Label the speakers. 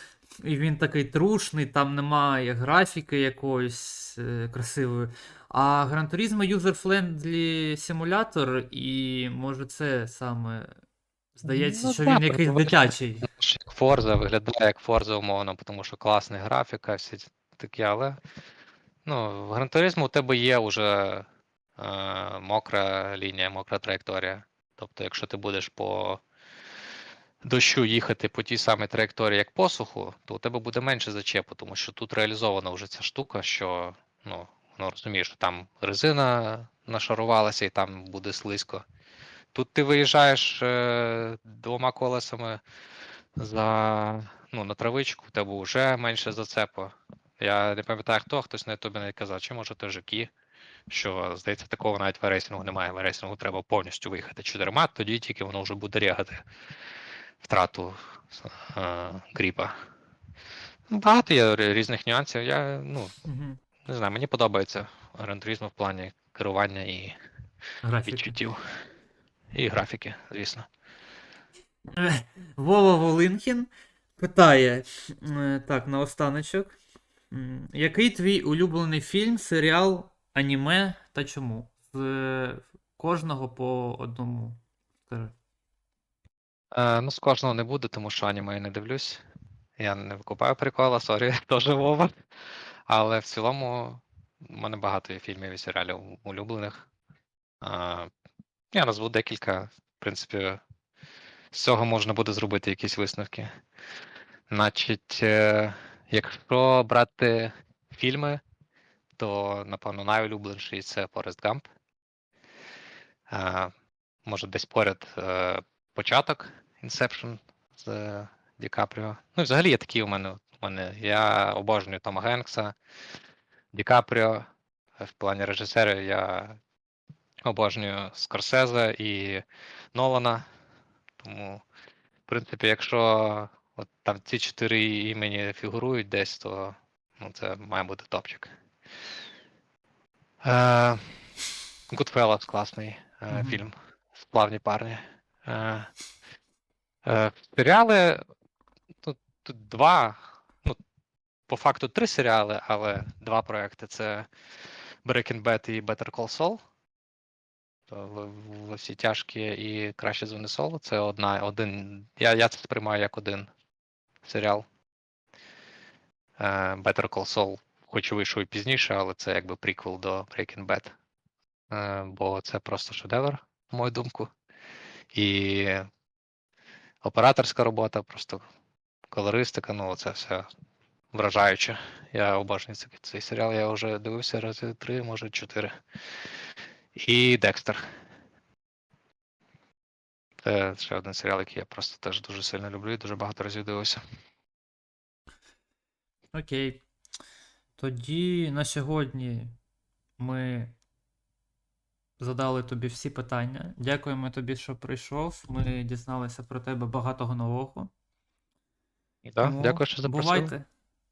Speaker 1: і він такий трушний, там немає графіки якоїсь е, красивої. А Gran Turismo user-friendly симулятор, і може це саме здається,
Speaker 2: Ну,
Speaker 1: що
Speaker 2: так,
Speaker 1: він якийсь дитячий.
Speaker 2: Як Forza виглядає як Forza умовно, тому що класна графіка, всі ці такі, але ну, в Gran Turismo у тебе є вже е, мокра лінія, мокра траєкторія. Тобто, якщо ти будеш по дощу їхати по тій самій траєкторії, як по суху, то у тебе буде менше зачепу, тому що тут реалізована вже ця штука, що ну, ну розумієш, що там резина нашарувалася і там буде слизько. Тут ти виїжджаєш е, двома колесами за, ну, на травичку, у тебе вже менше зацепу. Я не пам'ятаю хто, хтось на ютубі навіть казав, чи може то жаки, що, здається, такого навіть в рейсингу немає. В рейсингу треба повністю виїхати чотирма, тоді тільки воно вже буде рягати втрату е, гріпа. Ну, Багато є різних нюансів. Я, ну,
Speaker 1: Мгм.
Speaker 2: не знаю, мені подобається Gran в плані керування і
Speaker 1: Графіки.
Speaker 2: відчуттів. І графіки, звісно.
Speaker 1: Вова Волинкін питає: е, так, наостаночок. М, Який твій улюблений фільм, серіал, аніме та чому? З кожного по одному. Скажи.
Speaker 2: Е, ну, з кожного не буде, тому що аніме я не дивлюсь. Я не викупаю прикола, сорі, теж Вова. Але в цілому в мене багато є фільмів і серіалів улюблених. Е, я назву декілька. В принципі, з цього можна буде зробити якісь висновки. Значить, е, якщо брати фільми, то, напевно, найулюбленіший це Форест Гамп. Може, десь поряд е, початок Inception з Ді Капріо. Ну, взагалі є такі у мене. У мене я обожнюю Тома Генкса, Ді Капріо. В плані режисерів я обожнюю Скорсезе і Нолана. Тому, в принципі, якщо от там ці чотири імені фігурують десь, то ну, це має бути топчик. Е, Goodfellas класний
Speaker 1: Мгм.
Speaker 2: фільм. Сплавні парні. Е, серіали. Тут, тут два. Ну, по факту три серіали, але два проекти це Breaking Bad і Better Call Saul. Всі тяжкі і краще звини соло. Це одна, один. Я, я це сприймаю як один серіал. Better Call Saul, хоч вийшов і пізніше, але це якби приквел до Breaking Bad. Е, бо це просто шедевр, на мою думку. І операторська робота, просто колористика, ну це все вражаюче. Я обожнюю цей, цей серіал, я вже дивився рази три, може чотири. І Декстер. Це ще один серіал, який я просто теж дуже сильно люблю і дуже багато разів дивився.
Speaker 1: Окей. Тоді на сьогодні ми задали тобі всі питання. Дякуємо тобі, що прийшов. Ми дізналися про тебе багатого нового.
Speaker 2: І, да,
Speaker 1: Тому
Speaker 2: дякую, що запросили.
Speaker 1: Бувайте.